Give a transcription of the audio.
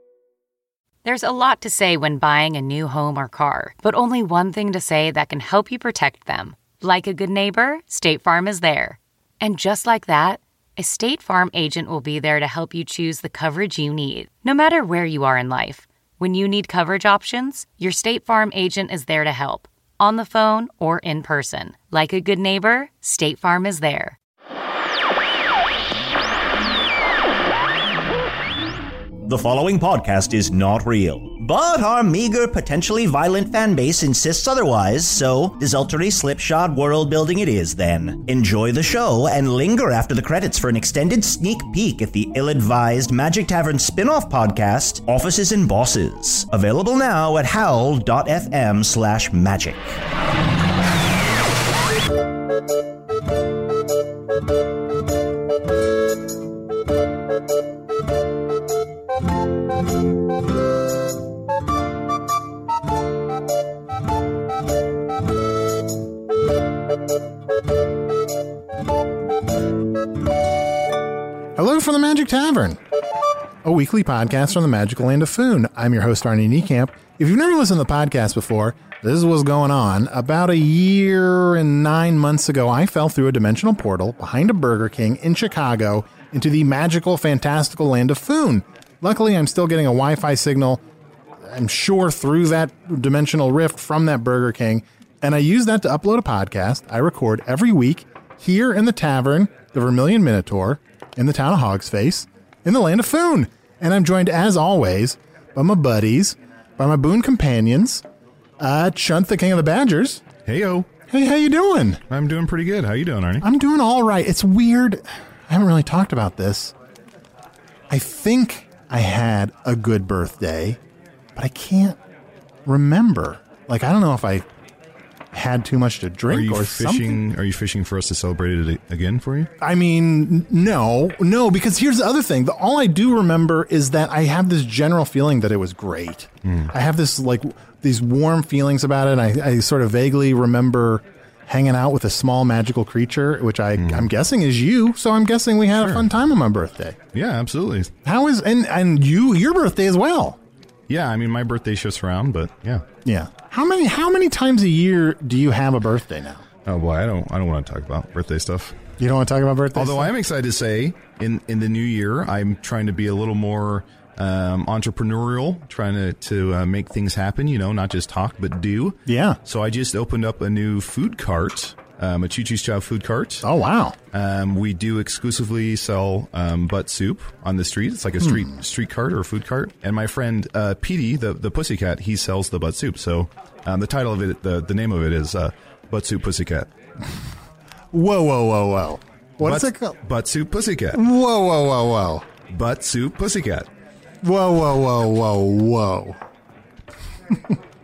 There's a lot to say when buying a new home or car, but only one thing to say that can help you protect them. Like a good neighbor, State Farm is there. And just like that, a State Farm agent will be there to help you choose the coverage you need, no matter where you are in life. When you need coverage options, your State Farm agent is there to help, on the phone or in person. Like a good neighbor, State Farm is there. The following podcast is not real, but our meager, potentially violent fan base insists otherwise, so desultory slipshod world building it is then. Enjoy the show and linger after the credits for an extended sneak peek at the ill advised Magic Tavern spin off podcast, Offices and Bosses. Available now at howl.fm slash magic. Hello from the Magic Tavern, a weekly podcast from the magical land of Foon. I'm your host, Arnie Niekamp. If you've never listened to the podcast before, this is what's going on. About a year and nine months ago, I fell through a dimensional portal behind a Burger King in Chicago into the magical, fantastical land of Foon. Luckily, I'm still getting a Wi Fi signal, I'm sure, through that dimensional rift from that Burger King. And I use that to upload a podcast I record every week here in the tavern, the Vermilion Minotaur, in the town of Hog's Face, in the land of Foon. And I'm joined, as always, by my buddies, by my boon companions, uh, Chunt, the King of the Badgers. Heyo, Hey, how you doing? I'm doing pretty good. How you doing, Arnie? I'm doing all right. It's weird. I haven't really talked about this. I think I had a good birthday, but I can't remember. Like I don't know if I had too much to Are drink you or fishing? something. Are you fishing for us to celebrate it again for you? I mean, n- no, no, because here's the other thing. The, all I do remember is that I have this general feeling that it was great. Hmm. I have this like w- these warm feelings about it. I, I sort of vaguely remember hanging out with a small magical creature, which I, Hmm. I'm guessing is you. So I'm guessing we had a fun time on my birthday. Yeah, absolutely. How is and and you your birthday as well? Yeah, I mean my birthday shifts around, but yeah. Yeah. How many how many times a year do you have a birthday now? Oh boy, I don't I don't want to talk about birthday stuff. You don't want to talk about birthdays. Although I am excited to say in in the new year, I'm trying to be a little more um, entrepreneurial, trying to to uh, make things happen. You know, not just talk but do. yeah. So I just opened up a new food cart, um, a Choo Choo's Chow food cart. Oh wow. Um, we do exclusively sell um, butt soup on the street. It's like a Hmm. street street cart or a food cart. And my friend uh, Petey, the the pussycat, he sells the butt soup. So um, the title of it, the the name of it is uh, butt soup pussycat. Whoa whoa whoa whoa. What butt, is it called? Butt soup pussycat. Whoa whoa whoa whoa. Butt soup pussycat. Whoa, whoa, whoa, whoa, whoa.